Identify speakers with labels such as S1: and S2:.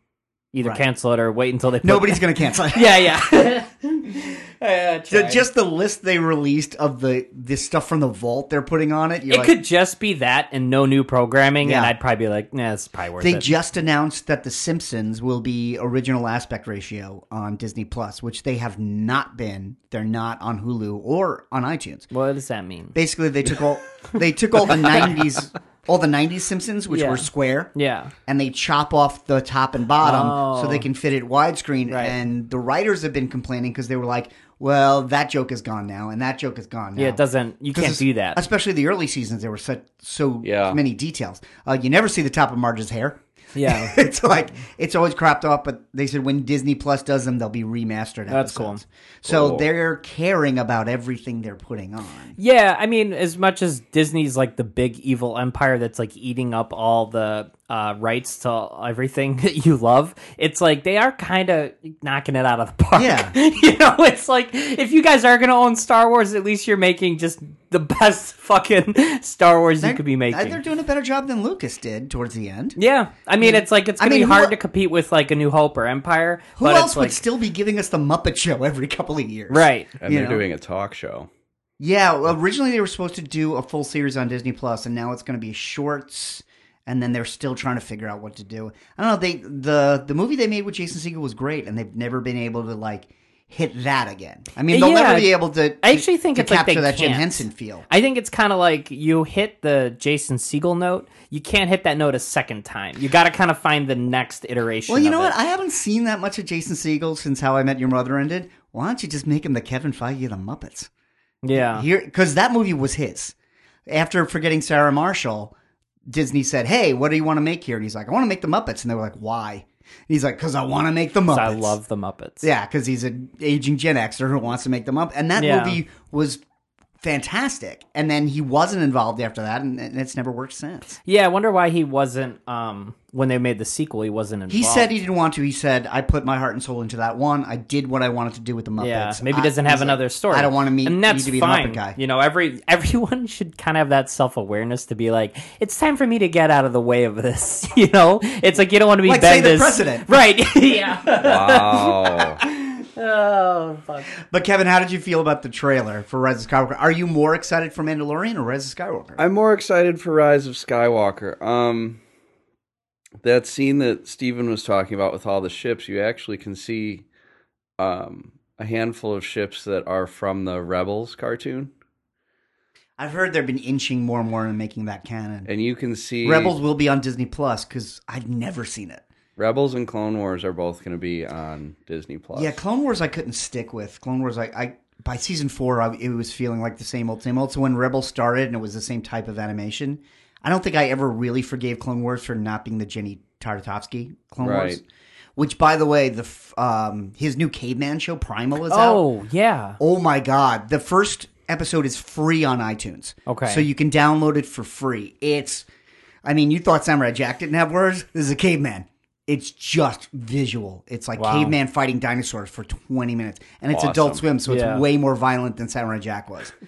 S1: either
S2: Right.
S1: cancel it or wait until they put
S2: Nobody's gonna cancel. it.
S1: Yeah, yeah. Uh,
S2: Ju-
S1: try.
S2: Just the list they released of the this stuff from the vault they're putting on it. You're
S1: it
S2: like,
S1: could just be that and no new programming, and
S2: Yeah.
S1: I'd probably be like, "Nah, it's probably worth
S2: They
S1: it."
S2: just announced that The Simpsons will be original aspect ratio on Disney Plus, which they have not been. They're not on Hulu or on iTunes.
S1: what does that mean?
S2: Basically, they took all they took all the '90s all the '90s Simpsons, which
S1: Yeah.
S2: were square,
S1: Yeah,
S2: and they chop off the top and bottom so
S1: Oh.
S2: they can fit it widescreen.
S1: Right.
S2: And the writers have been complaining because they were like, "Well, that joke is gone now, and that joke is gone now."
S1: yeah. It doesn't. You
S2: 'Cause
S1: can't
S2: it's-
S1: do that.
S2: especially the early seasons. There were such so
S3: Yeah.
S2: many details. Uh, you never see the top of Marge's hair.
S1: Yeah.
S2: it's like it's always cropped off. But they said when Disney Plus does them, they'll be remastered.
S1: That's cool.
S2: episodes. So
S3: Cool.
S2: they're caring about everything they're putting on.
S1: Yeah, I mean, as much as Disney's like the big evil empire that's like eating up all the uh, rights to everything that you love, it's like they are kind of knocking it out of the park.
S2: Yeah.
S1: you know, it's like if you guys are gonna own Star Wars, at least you're making just the best fucking Star Wars you could be
S2: Uh, They're
S1: making.
S2: doing a better job than Lucas did towards the end.
S1: Yeah, I mean, it's like it's
S2: I
S1: gonna
S2: mean,
S1: be
S2: who
S1: hard
S2: el-
S1: to compete with like a New Hope or Empire.
S2: Who
S1: but
S2: else
S1: it's
S2: would
S1: like,
S2: still be giving us the Muppet Show every couple of years?
S1: right?
S3: And
S2: You
S3: they're
S2: know.
S3: doing a talk show.
S2: Yeah. well, Originally, they were supposed to do a full series on Disney Plus, and now it's going to be shorts. And then they're still trying to figure out what to do. I don't know. They the the movie they made with Jason Segel was great, and they've never been able to like hit that again. I mean, they'll
S1: Yeah.
S2: never be able to.
S1: I actually think
S2: to
S1: it's like
S2: capture
S1: they
S2: that Jim
S1: can't.
S2: Henson feel.
S1: I think it's kind of like you hit the Jason Siegel note, you can't hit that note a second time. You got to kind of find the next iteration.
S2: Well, you
S1: of
S2: know
S1: it.
S2: what? I haven't seen that much of Jason Segel since How I Met Your Mother ended. Why don't you just make him the Kevin Feige of the Muppets?
S1: yeah,
S2: Uh-huh. here because that movie was his. After forgetting Sarah Marshall, Disney said, "Hey, what do you want to make here?" And he's like, "I want to make the Muppets." And they were like, "Why?" And he's like, "Cause I want to make the Muppets."
S1: I love the Muppets.
S2: yeah, because he's an aging Gen Xer who wants to make them up, and that
S1: Yeah.
S2: movie was fantastic. And then he wasn't involved after that, and, and it's never worked since.
S1: yeah. I wonder why he wasn't um when they made the sequel. He wasn't involved.
S2: He said he didn't want to. He said, "I put my heart and soul into that one. I did what I wanted to do with the Muppets."
S1: Yeah, maybe
S2: I-
S1: he doesn't have
S2: he's like,
S1: another story.
S2: I don't want to meet.
S1: and that's
S2: need to be
S1: fine.
S2: the Muppet guy.
S1: You know, every everyone should kind of have that self awareness to be like, it's time for me to get out of the way of this. You know, it's like you don't want to be
S2: Like, say
S1: Bendis,
S2: the president.
S1: right? yeah.
S3: Wow.
S1: Oh fuck.
S2: But Kevin, how did you feel about the trailer for Rise of Skywalker? Are you more excited for Mandalorian or Rise of Skywalker?
S3: I'm more excited for Rise of Skywalker. Um that scene that Steven was talking about with all the ships, you actually can see um a handful of ships that are from the Rebels cartoon.
S2: I've heard they've been inching more and more and making that canon.
S3: And you can see
S2: Rebels will be on Disney Plus because I've never seen it.
S3: Rebels and Clone Wars are both going to be on Disney Plus.
S2: Yeah, Clone Wars I couldn't stick with. Clone Wars I, I by season four I, it was feeling like the same old same old. So when Rebels started and it was the same type of animation, I don't think I ever really forgave Clone Wars for not being the Jenny Tartakovsky Clone Wars.
S3: Right.
S2: Which, by the way, the f- um, his new caveman show Primal is out.
S1: Oh yeah.
S2: Oh my god, the first episode is free on iTunes.
S1: Okay.
S2: So you can download it for free. It's I mean, you thought Samurai Jack didn't have words? This is a caveman. It's just visual. It's like caveman fighting dinosaurs for 20 minutes. And it's Adult Swim, so it's
S1: Yeah.
S2: way more violent than Samurai Jack was.